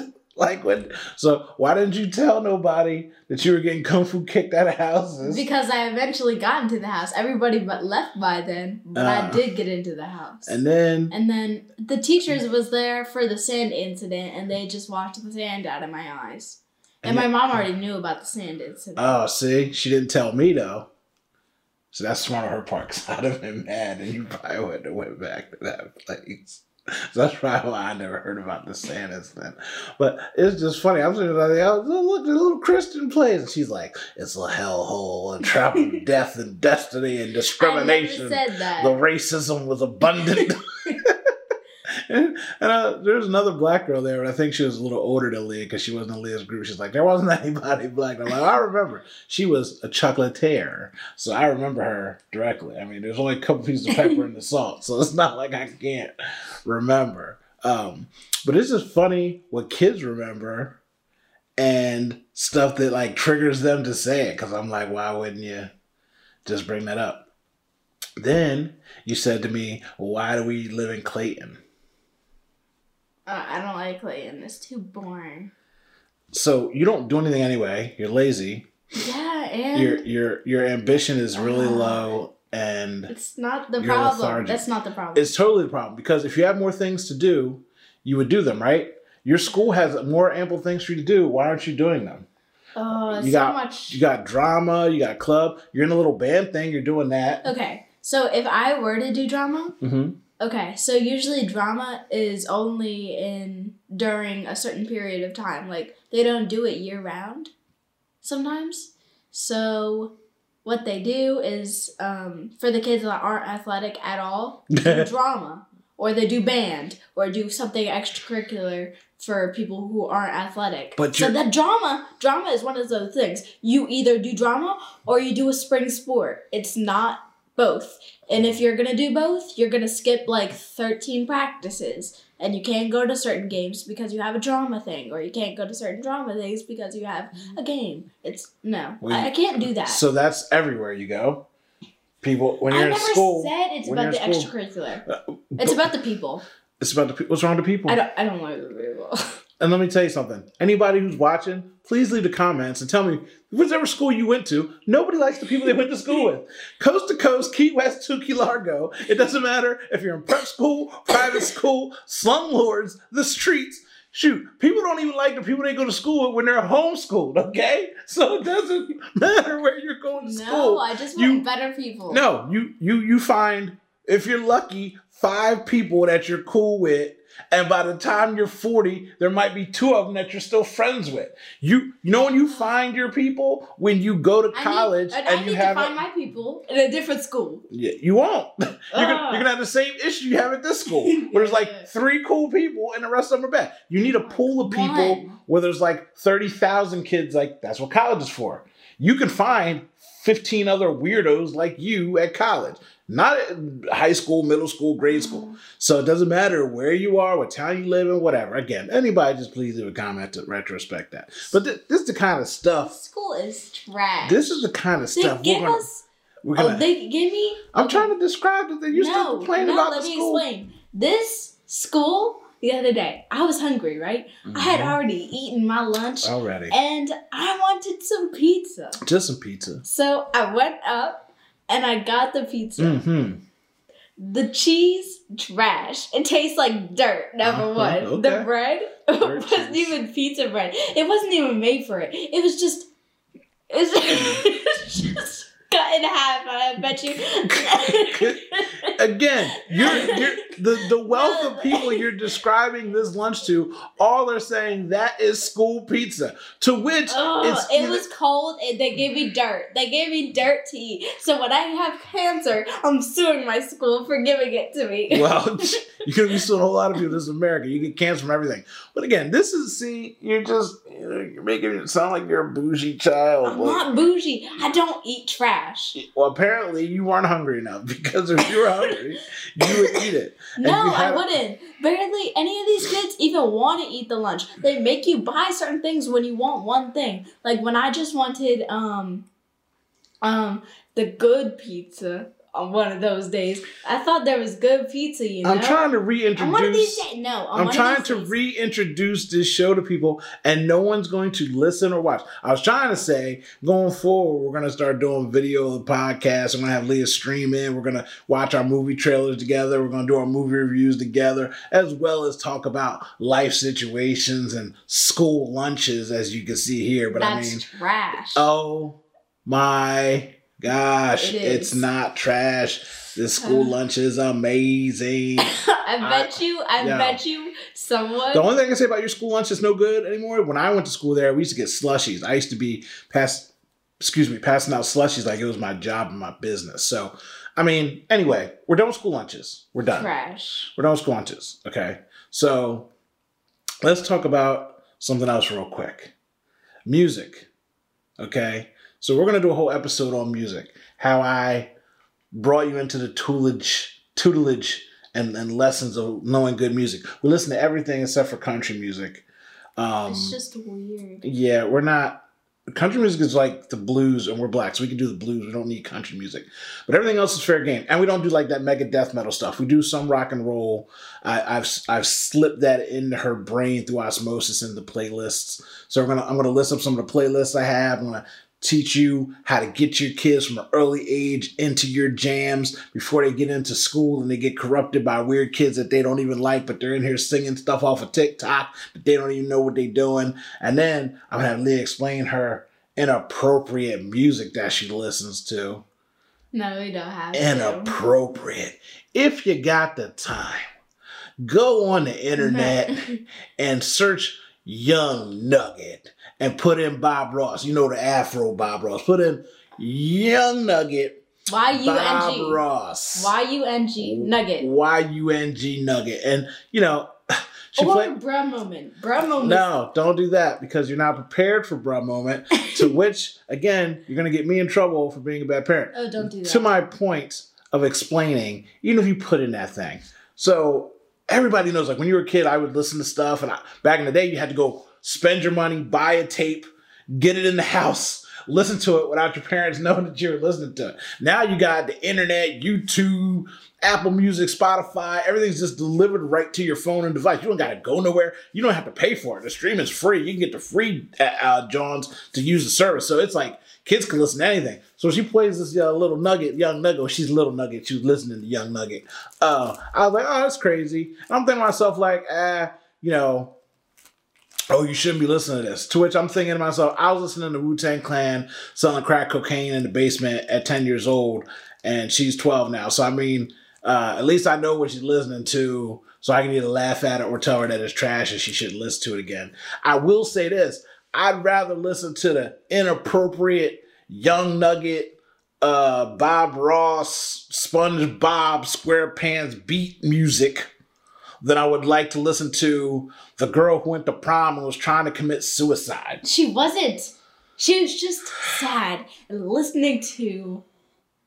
like when so why didn't you tell nobody that you were getting kung fu kicked out of houses because I eventually got into the house. Everybody but left by then, but I Uh. did get into the house. and then And then the teachers was there for the sand incident, and they just washed the sand out of my eyes. And, And my mom already knew about the sand incident. Oh, see, she didn't tell me though. So that's one of her part. Cause I'd have been mad, and you probably wouldn't have went back to that place. So that's probably why I never heard about the Santas then. But it's just funny. I'm sitting there oh, look, the little Christian place, and she's like, it's a hellhole, and trap of death and destiny and discrimination. I never said that. The racism was abundant. and uh, there's another black girl there, and I think she was a little older than Leah because she wasn't in Leah's group. She's like, there wasn't anybody black. I'm like, I remember. She was a chocolatier, so I remember her directly. I mean, there's only a couple pieces of pepper in the salt, so it's not like I can't remember. Um, but it's just funny what kids remember and stuff that like triggers them to say it. Because I'm like, why wouldn't you just bring that up? Then you said to me, why do we live in Clayton? Uh, I don't like Clayton. It's too boring. so you don't do anything anyway. You're lazy. Yeah, and Your your your ambition is really Ah. low, and it's not the problem. lethargic. That's not the problem. it's totally the problem because if you have more things to do, you would do them, right? Your school has more ample things for you to do. Why aren't you doing them? oh, you so got- much. You got drama, you got club, you're in a little band thing, you're doing that. okay, so if I were to do drama, hmm Okay, so usually drama is only in during a certain period of time. Like they don't do it year round sometimes. So what they do is um, for the kids that aren't athletic at all, do drama or they do band or do something extracurricular for people who aren't athletic. But so that drama, drama is one of those things. You either do drama or you do a spring sport. It's not both. And if you're gonna do both, you're gonna skip like 13 practices. And you can't go to certain games because you have a drama thing, or you can't go to certain drama things because you have a game. It's no, Well, I, I can't do that. So that's everywhere you go. People, when you're in never school, said it's about the school- extracurricular. uh, It's about the people. it's about the people. What's wrong with the people? I don't. I don't like the people. And let me tell you something. Anybody who's watching, please leave the comments and tell me whichever school you went to. Nobody likes the people they went to school with. Coast to coast, Key West to Key Largo. It doesn't matter if you're in prep school, private school, slumlords, the streets. Shoot, people don't even like the people they go to school with when they're homeschooled. Okay, so it doesn't matter where you're going to no, school. I just You- want better people. No, you you you find if you're lucky five people that you're cool with, and by the time you're 40, there might be two of them that you're still friends with. You you know when you find your people when you go to college I need, and, I you need have to find my people in a different school. yeah, you won't. you're, gonna, Ah. you're gonna have the same issue you have at this school, where there's like three cool people and the rest of them are bad. You need a pool of people One. where there's like 30,000 kids. Like that's what college is for. You can find 15 other weirdos like you at college, not high school, middle school, grade school. So it doesn't matter where you are, what town you live in, whatever. Again, anybody just please leave a comment to retrospect that. But th- this is the kind of stuff. School is trash. This is the kind of they stuff give we're gonna. us. We're gonna Oh, they give me. I'm okay. trying to describe it. You no, still complaining no, about let the me school. explain. This school the other day, I was hungry, right? I had Mhm. already eaten my lunch, already and I wanted some pizza. just some pizza. So I went up and I got the pizza. Mm-hmm. The cheese, trash. It tastes like dirt, number Uh-huh, one. The bread wasn't even pizza bread. It wasn't even made for it. It was just it's it's just cut in half, I bet you Again, you're you're the the wealth of people you're describing this lunch to. All they're saying that is school pizza. To which Oh, it's it was cold and they gave me dirt. They gave me dirt to eat. So when I have cancer, I'm suing my school for giving it to me. well, you're gonna be suing a whole lot of people. This is America. You get cancer from everything. But again, this is see, you're just you know, you're making it sound like you're a bougie child. I'm Like, not bougie. I don't eat trash. Well, apparently you weren't hungry enough because if you were hungry, you would eat it. No, I wouldn't. Barely any of these kids even want to eat the lunch. They make you buy certain things when you want one thing. Like when I just wanted um um the good pizza on one of those days. I thought there was good pizza, you know. I'm trying to on one of these reintroduce. days, no. I'm trying to days. reintroduce this show to people, and no one's going to listen or watch. I was trying to say, going forward, we're going to start doing video of the podcast. I'm going to have Leah stream in. We're going to watch our movie trailers together. We're going to do our movie reviews together, as well as talk about life situations and school lunches, as you can see here. But That's I mean, trash. oh my gosh, It it's not trash. This school Uh. lunch is amazing. I bet you, I yeah. bet you someone The only thing I can say about your school lunch is no good anymore. When I went to school there, we used to get slushies. I used to be pass, excuse me, passing out slushies like it was my job and my business. So, I mean, anyway, we're done with school lunches. We're done. trash. We're done with school lunches. Okay. So, let's talk about something else real quick. Music. Okay. So we're gonna do a whole episode on music. How I brought you into the tutelage, tutelage, and, and lessons of knowing good music. We listen to everything except for country music. Um, it's just weird. yeah, we're not country music is like the blues, and we're black, so we can do the blues. We don't need country music, but everything else is fair game. And we don't do like that mega death metal stuff. We do some rock and roll. I, have I've slipped that into her brain through osmosis in the playlists. So we're gonna I'm gonna list up some of the playlists I have. I'm gonna teach you how to get your kids from an early age into your jams before they get into school and they get corrupted by weird kids that they don't even like, but they're in here singing stuff off of TikTok but they don't even know what they're doing. And then I'm gonna have Leah explain her inappropriate music that she listens to. No, we don't have inappropriate. If you got the time, go on the internet and search Yung Nugget and put in Bob Ross. You know the Afro Bob Ross. Put in Yung Nugget. Y U N G. Bob Ross. Y U N G Nugget. Y U N G Nugget. And you know, she oh, or played bruh moment. Bruh moment. No, don't do that because you're not prepared for bruh moment. to which, again, you're gonna get me in trouble for being a bad parent. Oh, don't do that. To my point of explaining, even if you put in that thing. So everybody knows, like when you were a kid, I would listen to stuff, and I, back in the day, you had to go spend your money, buy a tape, get it in the house, listen to it without your parents knowing that you're listening to it. Now you got the internet, YouTube, Apple Music, Spotify, everything's just delivered right to your phone and device. You don't got to go nowhere. You don't have to pay for it. The stream is free. You can get the free uh, uh, Johns to use the service. So it's like kids can listen to anything. So she plays this uh, little nugget, young nugget. she's little nugget. She was listening to young nugget. Uh, I was like, oh, that's crazy. And I'm thinking myself, like, ah, you know, oh, you shouldn't be listening to this. To which I'm thinking to myself, I was listening to Wu Tang Clan selling crack cocaine in the basement at 10 years old, and she's 12 now. So, I mean, uh, at least I know what she's listening to, so I can either laugh at it or tell her that it's trash and she shouldn't listen to it again. I will say this I'd rather listen to the inappropriate Yung Nugget, uh, Bob Ross, SpongeBob, SquarePants beat music than I would like to listen to the girl who went to prom and was trying to commit suicide. She wasn't. She was just sad and listening to